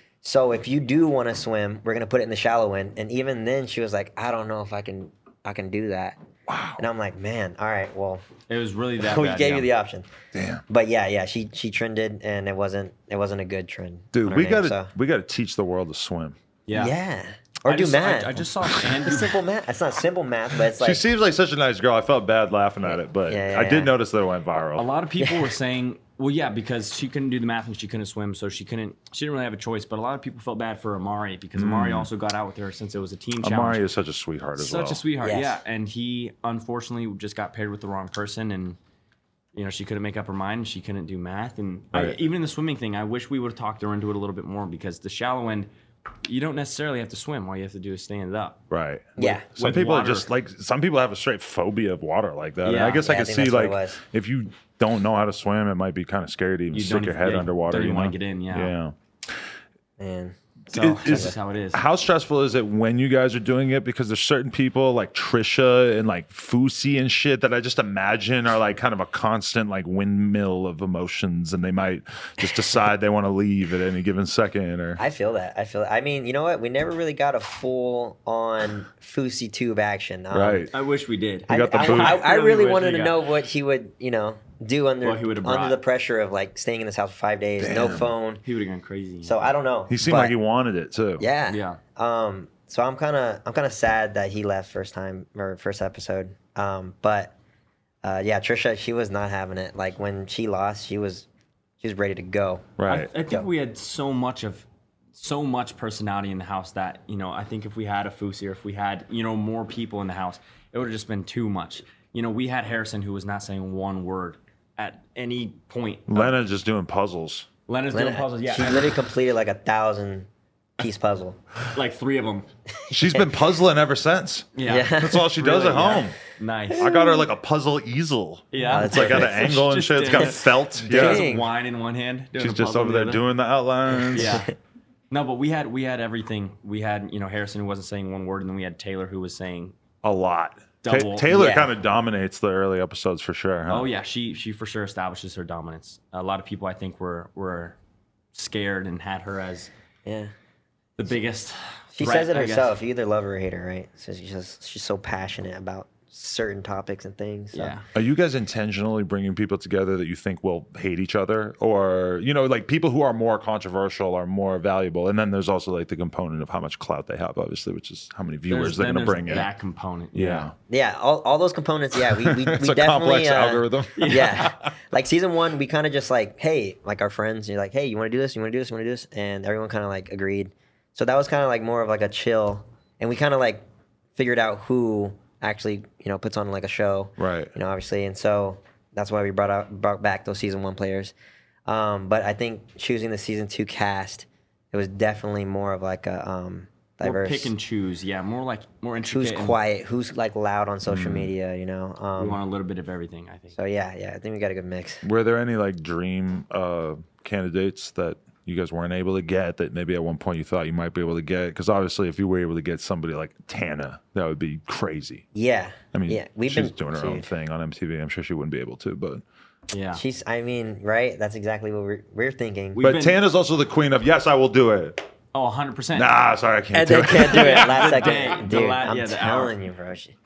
So if you do want to swim, we're gonna put it in the shallow end. And even then, she was like, I don't know if I can I can do that. Wow. And I'm like, man, all right, well, It was really that we bad, gave yeah. you the option. Damn. But yeah, yeah, she she trended, and it wasn't it wasn't a good trend. on Dude, her we name, gotta so- we gotta teach the world to swim. Yeah. yeah, or I do just, I- math. I, just saw Andrew. It's simple math. It's not simple math, but it's she like seems like such a nice girl. I felt bad laughing at it, but Yeah, yeah, I did yeah. notice that it went viral. A lot of people were saying Well, yeah, because she couldn't do the math and she couldn't swim, so she couldn't. She didn't really have a choice. But a lot of people felt bad for Amari because Amari also got out with her since it was a team Hmm. Amari challenge. is such a sweetheart as Such well. a sweetheart, Yes. yeah. And he unfortunately just got paired with the wrong person, and you know she couldn't make up her mind. She couldn't do math, and I, Right. even in the swimming thing, I wish we would have talked her into it a little bit more because the shallow end, you don't necessarily have to swim. All you have to do is stand up. Right. Yeah. Some With people are water. just like some people have a straight phobia of water like that. And I Yeah. guess I Yeah, I can think see that's what it like was. if you don't know how to swim, it might be kind of scary to even You stick don't your even- head yeah, you underwater. don't you even wanna know? get in, yeah. Yeah. Man. So It- that's it's- just how it is. How stressful is it when you guys are doing it? Because there's certain people like Trisha and like Fusi and shit that I just imagine are like kind of a constant like windmill of emotions, and they might just decide they want to leave at any given second. Or I feel that. I feel. I mean, you know what? We never really got a full on Fousey tube action. Um, right, I wish we did. I, got the I- boot. I- I Really really wish wanted we to got- know what he would, you know, do under What he would've under brought. the pressure of like staying in this house for five days, no phone. he would have gone crazy. So I don't know. he seemed but- like he wanted it too. Yeah. yeah. Um. So I'm kind of I'm kind of sad that he left first time or first episode. Um. But uh, yeah, Trisha, she was not having it. Like when she lost, she was she was ready to go. right. I, I think we had so much of so much personality in the house that you know I think if we had a Fusi or if we had you know more people in the house, it would have just been too much. You know, we had Harrison who was not saying one word at any point. Lena's just doing puzzles. Leonard's doing puzzles, yeah, She and, literally completed like a thousand piece puzzle. like three of them. She's been puzzling ever since. Yeah, Yeah. That's all she does Really, at yeah. home. nice. I got her like a puzzle easel. Yeah, Oh, it's Like that's got like an She angle and just shit. It's got did. felt. Dang. Yeah. wine in one hand. doing She's a just puzzle over in there the other. doing the outlines. Yeah. No, but we had we had everything. We had you know Harrison who wasn't saying one word, and then we had Taylor who was saying A lot. Ta- Double. Taylor Yeah. kind of dominates the early episodes for sure. Huh? Oh yeah, she she for sure establishes her dominance. A lot of people I think were were scared and had her as Yeah. the biggest. She threat, says it I guess. herself. You either love her or hate her, right? So she's just she's so passionate about certain topics and things. so- Yeah. Are you guys intentionally bringing people together that you think will hate each other, or you know, like people who are more controversial are more valuable? And then there's also like the component of how much clout they have, obviously, which is how many viewers There's- they're then going to there's bring in. that component. Yeah, Yeah. All, all those components. Yeah. We we, it's we a definitely. complex uh, algorithm. yeah. Like season one, we kind of just like, hey, like our friends, you're like, hey, you want to do this? You want to do this? You want to do this? And everyone kind of like agreed. So that was kind of like more of like a chill, and we kind of like figured out who actually you know puts on like a show, Right. You know, obviously, and so that's why we brought out brought back those season one players. Um, but I think choosing the season two cast, it was definitely more of like a um, More diverse. pick and choose. Yeah. More like more intricate. who's and quiet? Who's like loud on social media? You know. We Um, want a little bit of everything. I think. so yeah, yeah, I think we got a good mix. Were there any like dream uh, candidates that you guys weren't able to get that maybe at one point you thought you might be able to get? Because obviously, if you were able to get somebody like Tana, that would be crazy. Yeah. I mean, yeah, she's doing her own dude, thing on MTV. I'm sure she wouldn't be able to, but yeah. She's, I mean, right? That's exactly what we're, we're thinking. We- but We've been- Tana's also the queen of yes, I will do it. oh, 100 percent. Nah, sorry, I can't and do they it. can't do it last second. day, the dude, la- I'm yeah, the hour. telling you, bro. She,